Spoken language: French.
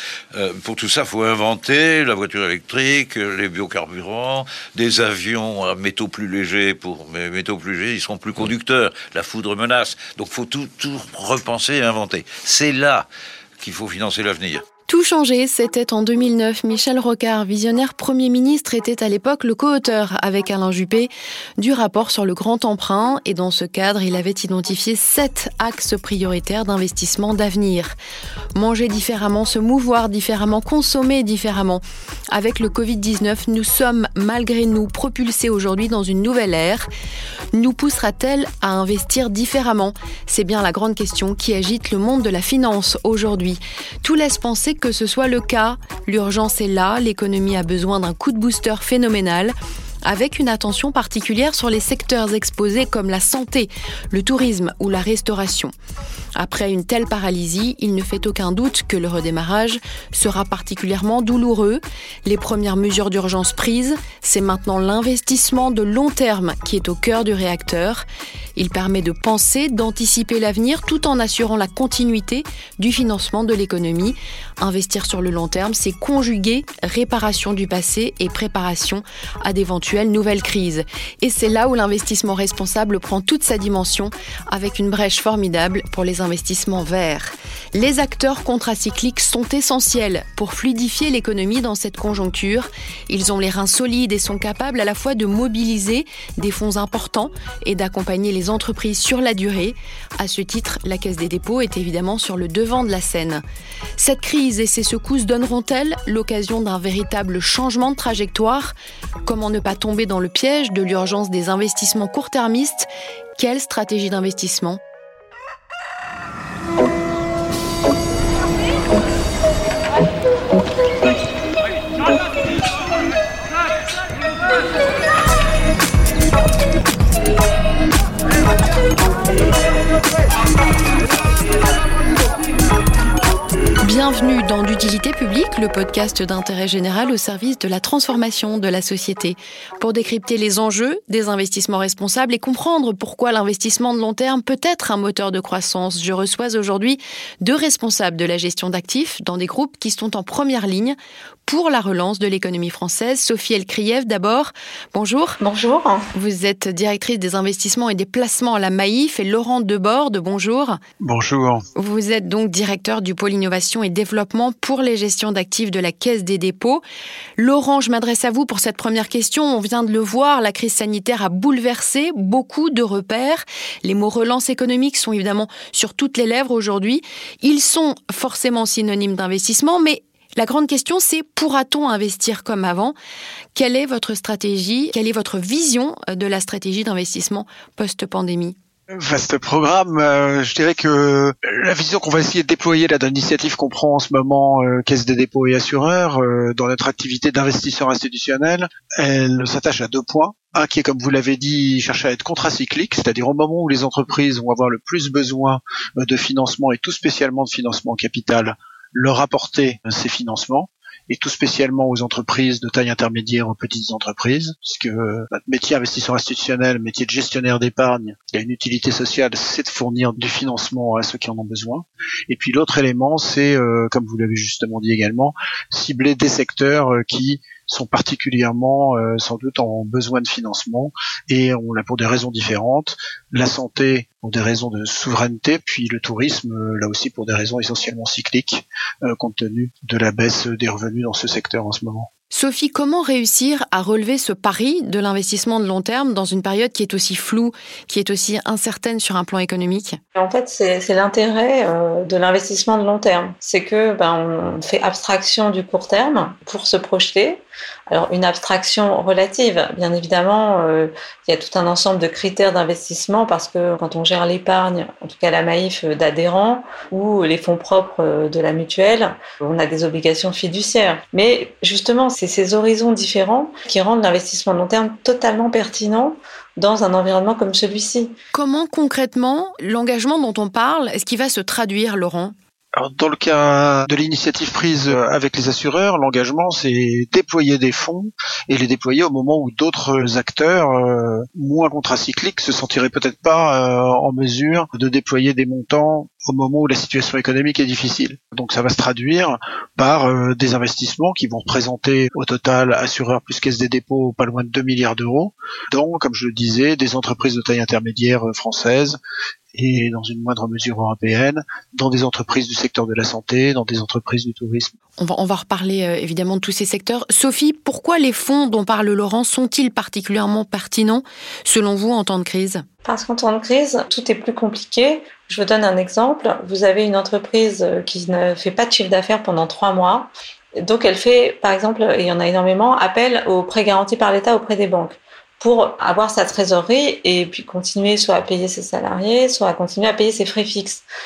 Euh, pour tout ça, il faut inventer la voiture électrique, les biocarburants, des avions à métaux plus légers. Pour mais métaux plus légers, ils seront plus conducteurs. La foudre menace. Donc, faut tout, tout repenser et inventer. C'est là qu'il faut financer l'avenir. Tout changé, c'était en 2009. Michel Rocard, visionnaire Premier ministre, était à l'époque le co-auteur avec Alain Juppé du rapport sur le grand emprunt et dans ce cadre, il avait identifié sept axes prioritaires d'investissement d'avenir. Manger différemment, se mouvoir différemment, consommer différemment. Avec le Covid-19, nous sommes malgré nous propulsés aujourd'hui dans une nouvelle ère. Nous poussera-t-elle à investir différemment? C'est bien la grande question qui agite le monde de la finance aujourd'hui. Tout laisse penser que ce soit le cas. L'urgence est là, l'économie a besoin d'un coup de booster phénoménal avec une attention particulière sur les secteurs exposés comme la santé, le tourisme ou la restauration. Après une telle paralysie, il ne fait aucun doute que le redémarrage sera particulièrement douloureux. Les premières mesures d'urgence prises, c'est maintenant l'investissement de long terme qui est au cœur du réacteur. Il permet de penser, d'anticiper l'avenir tout en assurant la continuité du financement de l'économie. Investir sur le long terme, c'est conjuguer réparation du passé et préparation à d'éventuelles nouvelles crises. Et c'est là où l'investissement responsable prend toute sa dimension avec une brèche formidable pour les investissements verts. Les acteurs contracycliques sont essentiels pour fluidifier l'économie dans cette conjoncture. Ils ont les reins solides et sont capables à la fois de mobiliser des fonds importants et d'accompagner les entreprises sur la durée. À ce titre, la Caisse des dépôts est évidemment sur le devant de la scène. Cette crise et ses secousses donneront-elles l'occasion d'un véritable changement de trajectoire? Comment ne pas tomber dans le piège de l'urgence des investissements court-termistes. Quelle stratégie d'investissement? Bienvenue dans l'utilité publique, le podcast d'intérêt général au service de la transformation de la société. Pour décrypter les enjeux des investissements responsables et comprendre pourquoi l'investissement de long terme peut être un moteur de croissance, je reçois aujourd'hui deux responsables de la gestion d'actifs dans des groupes qui sont en première ligne pour la relance de l'économie française. Sophie Elkriev d'abord, bonjour. Bonjour. Vous êtes directrice des investissements et des placements à la Maïf et Laurent Deborde, bonjour. Bonjour. Vous êtes donc directeur du pôle innovation et développement pour les gestions d'actifs de la Caisse des dépôts. Laurent, je m'adresse à vous pour cette première question. On vient de le voir, la crise sanitaire a bouleversé beaucoup de repères. Les mots relance économique sont évidemment sur toutes les lèvres aujourd'hui. Ils sont forcément synonymes d'investissement, mais la grande question, c'est pourra-t-on investir comme avant? Quelle est votre stratégie? Quelle est votre vision de la stratégie d'investissement post-pandémie? Vaste programme. Euh, je dirais que la vision qu'on va essayer de déployer là dans l'initiative qu'on prend en ce moment, euh, Caisse des dépôts et assureurs, euh, dans notre activité d'investisseur institutionnel, elle s'attache à deux points. Un qui est, comme vous l'avez dit, chercher à être contracyclique, c'est-à-dire au moment où les entreprises vont avoir le plus besoin de financement et tout spécialement de financement capital, leur apporter ces financements et tout spécialement aux entreprises de taille intermédiaire, aux petites entreprises, puisque notre métier investisseur institutionnel, métier de gestionnaire d'épargne, il y a une utilité sociale, c'est de fournir du financement à ceux qui en ont besoin. Et puis l'autre élément, c'est, euh, comme vous l'avez justement dit également, cibler des secteurs euh, qui sont particulièrement euh, sans doute en besoin de financement et on l'a pour des raisons différentes. La santé pour des raisons de souveraineté, puis le tourisme euh, là aussi pour des raisons essentiellement cycliques euh, compte tenu de la baisse des revenus dans ce secteur en ce moment. Sophie, comment réussir à relever ce pari de l'investissement de long terme dans une période qui est aussi floue, qui est aussi incertaine sur un plan économique? En fait, c'est l'intérêt euh, de l'investissement de long terme. C'est que ben, on fait abstraction du court terme pour se projeter. Alors une abstraction relative, bien évidemment, euh, il y a tout un ensemble de critères d'investissement parce que quand on gère l'épargne, en tout cas la Maïf euh, d'adhérents ou les fonds propres de la mutuelle, on a des obligations fiduciaires. Mais justement, c'est ces horizons différents qui rendent l'investissement long terme totalement pertinent dans un environnement comme celui-ci. Comment concrètement l'engagement dont on parle, est-ce qu'il va se traduire, Laurent? Dans le cas de l'initiative prise euh, avec les assureurs, l'engagement, c'est déployer des fonds et les déployer au moment où d'autres acteurs euh, moins contracycliques se sentiraient peut-être pas euh, en mesure de déployer des montants au moment où la situation économique est difficile. Donc ça va se traduire par des investissements qui vont représenter au total assureurs plus caisse des dépôts pas loin de 2 milliards d'euros, dans, comme je le disais, des entreprises de taille intermédiaire françaises et dans une moindre mesure européenne, dans des entreprises du secteur de la santé, dans des entreprises du tourisme. On va, on va reparler euh, évidemment de tous ces secteurs. Sophie, pourquoi les fonds dont parle Laurent sont-ils particulièrement pertinents selon vous en temps de crise? Parce qu'en temps de crise, tout est plus compliqué. Je vous donne un exemple. Vous avez une entreprise qui ne fait pas de chiffre d'affaires pendant trois mois. Donc elle fait, par exemple, et il y en a énormément, appel aux prêts garantis par l'État auprès des banques pour avoir sa trésorerie et puis continuer soit à payer ses salariés, soit à continuer à payer ses frais fixes